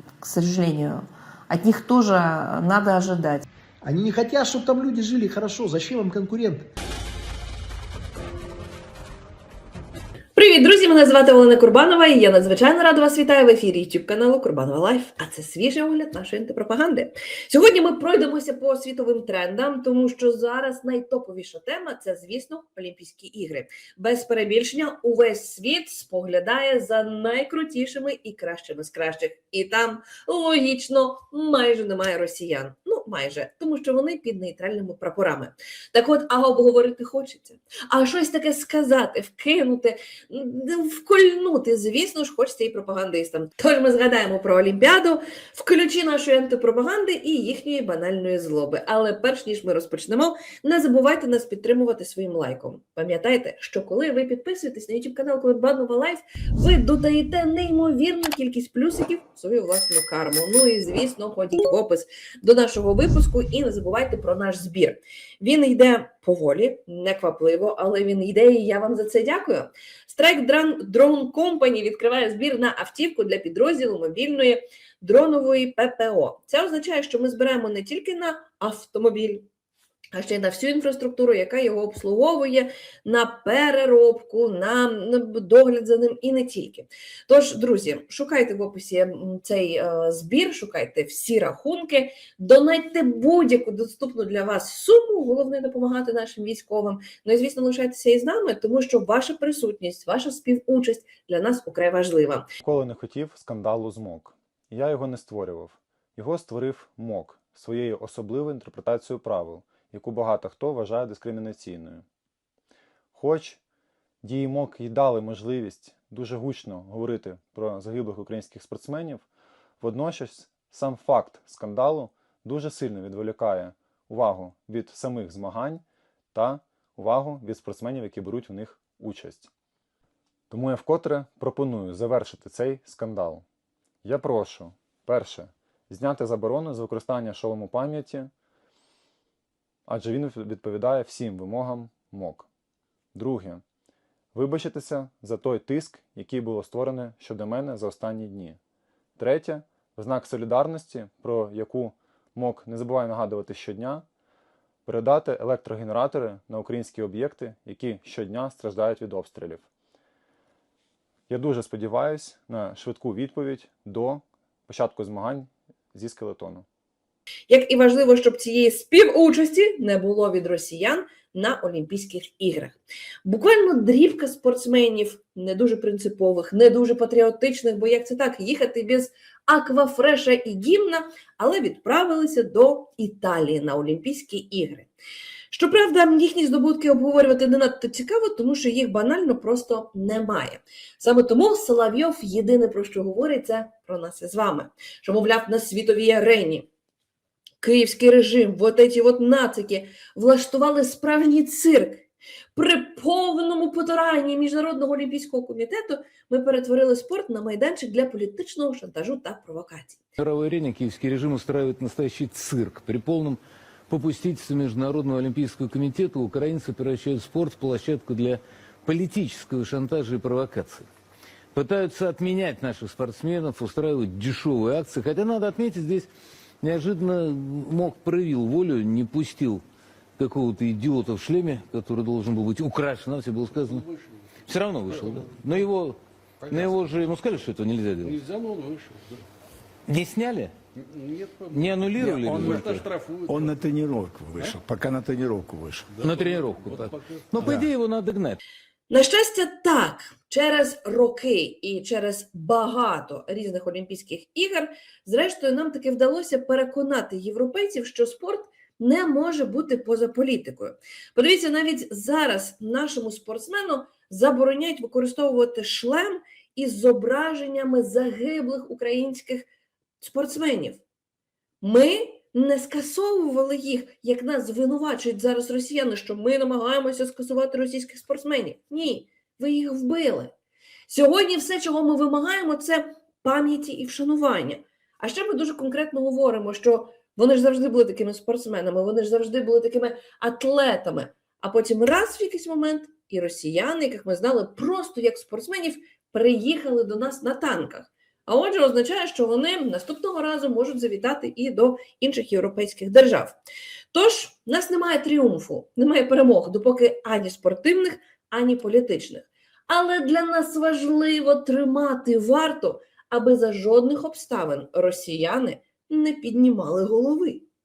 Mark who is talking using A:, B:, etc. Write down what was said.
A: к сожалению, от них тоже надо ожидать.
B: Они не хотят, чтобы там люди жили хорошо. Зачем им конкуренты?
C: Привіт, друзі! Мене звати Олена Курбанова, і я надзвичайно рада вас вітаю в ефірі YouTube каналу Курбанова Лайф. А це свіжий огляд нашої антипропаганди. Сьогодні ми пройдемося по світовим трендам, тому що зараз найтоповіша тема це, звісно, Олімпійські ігри. Без перебільшення увесь світ споглядає за найкрутішими і кращими з кращих. І там логічно майже немає росіян. Майже тому, що вони під нейтральними прапорами. Так от, а обговорити хочеться, а щось таке сказати, вкинути вкольнути, звісно ж, хочеться і пропагандистам. Тож ми згадаємо про Олімпіаду в ключі нашої антипропаганди і їхньої банальної злоби. Але перш ніж ми розпочнемо, не забувайте нас підтримувати своїм лайком. Пам'ятайте, що коли ви підписуєтесь на YouTube канал Курбанова Лайф, ви додаєте неймовірну кількість плюсиків в свою власну карму. Ну і звісно, ходіть в опис до нашого випуску і не забувайте про наш збір. Він йде поволі, неквапливо, але він йде, і я вам за це дякую. Strike Drone- Company відкриває збір на автівку для підрозділу мобільної дронової ППО. Це означає, що ми збираємо не тільки на автомобіль, а ще й на всю інфраструктуру, яка його обслуговує, на переробку, на догляд за ним і не тільки. Тож, друзі, шукайте в описі цей е, збір, шукайте всі рахунки, донайте будь-яку доступну для вас суму. Головне допомагати нашим військовим. Ну і звісно, лишайтеся із нами, тому що ваша присутність, ваша співучасть для нас украй важлива.
D: Ніколи не хотів скандалу з МОК. Я його не створював. Його створив МОК своєю особливою інтерпретацією правил, яку багато хто вважає дискримінаційною. Хоч дії МОК і дали можливість дуже гучно говорити про загиблих українських спортсменів, водночас сам факт скандалу дуже сильно відволікає увагу від самих змагань та увагу від спортсменів, які беруть у них участь. Тому я вкотре пропоную завершити цей скандал. Я прошу, перше, зняти заборону з використання шолому пам'яті, адже він відповідає всім вимогам МОК. Друге, вибачитися за той тиск, який було створене щодо мене за останні дні. Третє, в знак солідарності, про яку МОК не забуває нагадувати щодня, передати електрогенератори на українські об'єкти, які щодня страждають від обстрілів. Я дуже сподіваюся на швидку відповідь до початку змагань зі скелетону.
C: Як і важливо, щоб цієї співучасті не було від росіян на Олімпійських іграх. Буквально дрібка спортсменів, не дуже принципових, не дуже патріотичних, бо як це так, їхати без аквафреша і гімна, але відправилися до Італії на Олімпійські ігри. Щоправда, їхні здобутки обговорювати не надто цікаво, тому що їх банально просто немає. Саме тому Соловйов єдине про що говорить, це про нас із вами, що, мовляв, на світовій арені Київський режим, вот эти вот нацики, влаштували справжній цирк. При повному потуранні Міжнародного олімпійського комітету ми перетворили спорт на майданчик для політичного шантажу та провокацій.
E: Арене київський режим устраивает настоящий цирк. При повному попустительству Міжнародного олімпійського комітету українці превращают спорт в площадку для политического шантажа и провокаций. Пытаются отменять наших спортсменов, устраивают дешевые акции. Хотя надо отметить здесь неожиданно МОК проявил волю, не пустил какого-то идиота в шлеме, который должен был быть украшен, а все было сказано. Все равно вышел, да. Но его, на его же ему сказали, что этого нельзя делать.
F: Нельзя, но он вышел. да.
E: Не сняли?
F: Нет,
E: Не аннулировали?
G: он,
E: результат?
F: это
G: он на тренировку вышел, пока на тренировку вышел.
E: На тренировку. так. Но, по идее, его надо гнать.
C: На щастя, так, через роки і через багато різних Олімпійських ігор, зрештою, нам таки вдалося переконати європейців, що спорт не може бути поза політикою. Подивіться, навіть зараз нашому спортсмену забороняють використовувати шлем із зображеннями загиблих українських спортсменів. Ми не скасовували їх, як нас звинувачують зараз росіяни, що ми намагаємося скасувати російських спортсменів. Ні, ви їх вбили. Сьогодні все, чого ми вимагаємо, це пам'яті і вшанування. А ще ми дуже конкретно говоримо, що вони ж завжди були такими спортсменами, вони ж завжди були такими атлетами. А потім раз в якийсь момент і росіяни, яких ми знали, просто як спортсменів, приїхали до нас на танках. А отже, означає, що вони наступного разу можуть завітати і до інших європейських держав. Тож, в нас немає тріумфу, немає перемог, допоки ані спортивних, ані політичних. Але для нас важливо тримати варту, аби за жодних обставин росіяни не піднімали голови.